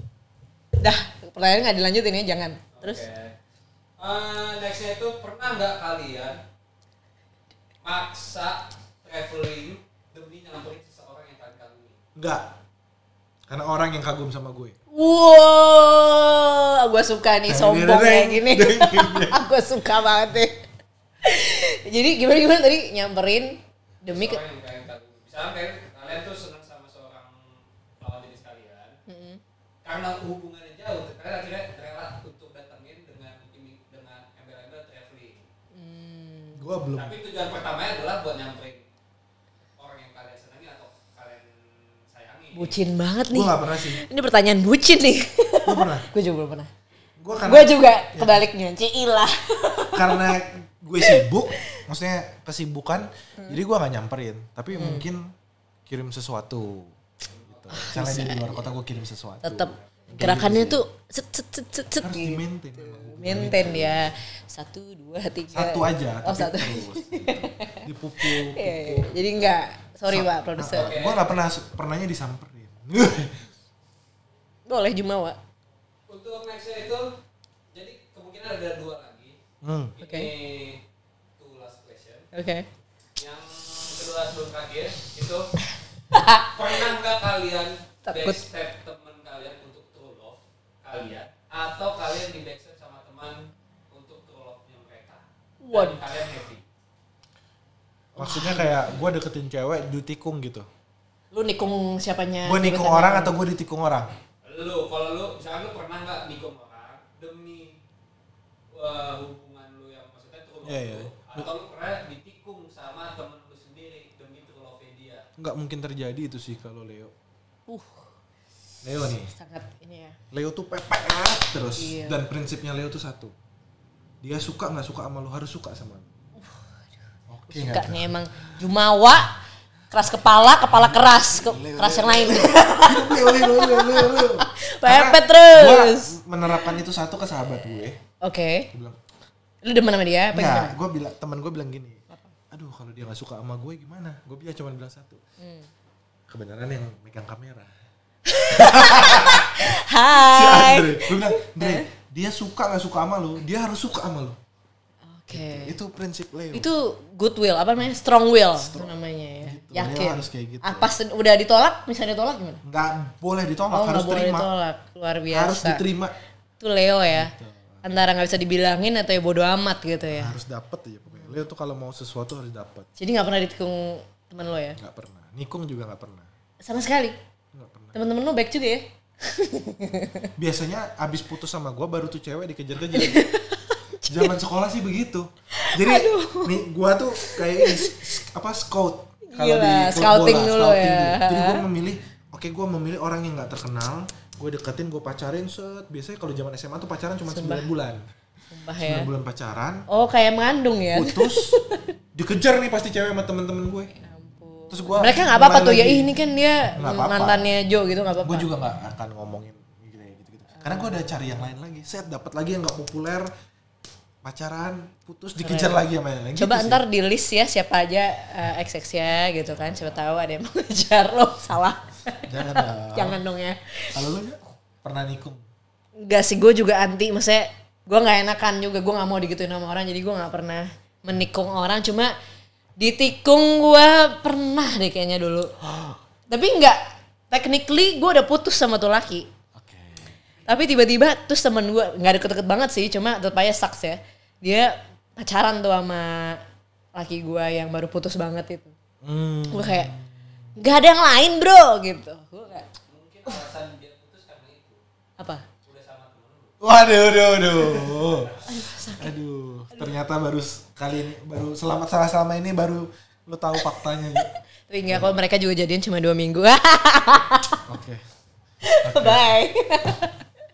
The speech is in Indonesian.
Dah, pertanyaan gak dilanjutin ya, jangan. Terus, Oke. Eh, nextnya itu pernah nggak kalian maksa traveling demi nyamperin seseorang yang kalian kagumi? enggak karena orang yang kagum sama gue wow, gue suka nih sombong kayak gini. gue suka banget deh. Jadi gimana gimana tadi nyamperin demi ke Seseorang yang kalian kagumi. Misalnya kalian, kalian tuh senang sama seorang lawan jenis kalian, karena hubungannya jauh, kalian akhirnya rela untuk datengin dengan ini dengan embel-embel traveling. gue belum Tapi tujuan pertamanya adalah buat nyamperin orang yang kalian senangi atau kalian sayangi. bucin banget gue nih. gak pernah sih Ini pertanyaan bucin nih. Lu pernah? gue juga belum pernah. gue karena Iya. Gue juga kebaliknya, ciilah. karena gue sibuk maksudnya kesibukan Hmm. jadi gue gak nyamperin tapi mungkin kirim sesuatu gitu. misalnya dia di luar kota gue kirim sesuatu Ah, gitu. Tetep gerakannya tuh set set set set, set harus di gitu. maintain Maintain ya. Satu, dua, tiga. satu aja Oh, tapi satu. terus gitu. dipukul Ah, Iya, iya. jadi enggak. Sorry, Pak, produser. gue gak pernah pernahnya disamperin Boleh Jumawa. Untuk nextnya itu, jadi kemungkinan ada dua lagi. hmm. Oke. Ini two last question. Oke. Yang kedua sebelum kaget itu pernah nggak kalian Takut. backstab teman kalian untuk true love kalian atau kalian di backstab sama teman untuk true love-nya mereka? Dan Waduh. kalian happy. maksudnya kayak gue deketin cewek ditikung gitu Lu nikung siapanya? gue nikung gebetan? orang atau gue ditikung orang Lu kalau lu misalkan lu pernah nggak nikung orang demi uh, hubungan lu lu Iya, iya. atau lu pernah ditikung sama temen lu sendiri demi tuh love dia nggak mungkin terjadi itu sih kalau Leo Uh, Leo nih sangat ini ya. Leo tuh pepet terus Iya. dan prinsipnya Leo tuh satu dia suka nggak suka sama lu harus suka sama lu oke Suka nggak tuh? nih emang jumawa, keras kepala, kepala keras, ke- keras yang lain. Leo Leo Leo Leo, Leo. Pepet Gua terus. menerapkan itu satu ke sahabat gue Gue Oke. bilang Lu demen sama dia apa gimana? Enggak, gue bilang teman gue bilang gini. Aduh, kalau dia nggak suka sama gue gimana? Gue bisa cuma bilang satu. Hmm. Kebenaran yang megang kamera. Si Hai. Eh? Andre, gue bilang, Andre, dia suka nggak suka sama lo, dia harus suka sama lo. Oke. Itu prinsip Leo. Eh. Itu goodwill apa namanya? Strong will itu namanya ya. Gitu, Yakin. memang harus kayak gitu. Apa sen- udah ditolak, misalnya ditolak gimana? Nggak boleh ditolak, Oh, harus nggak boleh terima. ditolak. Luar biasa. Harus diterima, Itu Leo ya. Antara nggak bisa dibilangin atau ya bodo amat gitu ya. harus dapet ya pokoknya. Leo tuh kalau mau sesuatu harus dapet. Jadi nggak pernah ditikung temen lo ya? Nggak pernah. Nikung juga nggak pernah. Sama sekali. Nggak pernah. Temen-temen lo baik juga ya? Biasanya abis putus sama gue baru tuh cewek dikejar-kejar. Zaman sekolah sih begitu. Jadi nih gue tuh kayak ini, s- s- apa scout kalau di Gila, klub scouting bola, dulu scouting ya. dulu. Jadi gue memilih, oke gue memilih orang yang nggak terkenal, gue deketin, gue pacarin set. Biasanya kalau zaman SMA tuh pacaran cuma 9 bulan. Sumpah 9 ya. bulan pacaran, Oh kayak mengandung ya? putus, dikejar nih pasti cewek sama temen-temen gue. Terus gue Mereka nggak apa-apa tuh ya ih, ini kan dia Nggak apa-apa. mantannya Joe gitu nggak Ah. apa-apa. gue juga nggak akan ngomongin gitu gitu karena gue udah cari yang lain lagi set dapat lagi yang nggak populer pacaran putus dikejar lagi sama yang lain Coba Gitu sih. ntar di list ya siapa aja eh, ex ex ya gitu kan siapa tahu ada yang mau ngejar lo salah. jangan dong. Jangan dong ya. kalau lu Nya, pernah nikung Enggak sih gue juga anti maksudnya gue nggak enakan juga gue nggak mau digituin sama orang jadi gue nggak pernah menikung orang cuma ditikung gue pernah deh kayaknya dulu. Tapi nggak technically gue udah putus sama tuh laki. oke Tapi tiba-tiba terus temen gue nggak deket-deket banget sih, cuma tetep aja sucks ya. Dia pacaran tuh sama laki gue yang baru putus banget itu. hmm. Gue kayak nggak ada yang lain bro gitu. Gue kayak mungkin alasan dia putus karena itu apa? udah sama temen lu waduh aduh aduh aduh ternyata baru s- kali ini baru selamat salah selama ini baru lu tahu faktanya Nya. Tapi nggak kalau mereka juga jadian cuma dua minggu. oke Bye.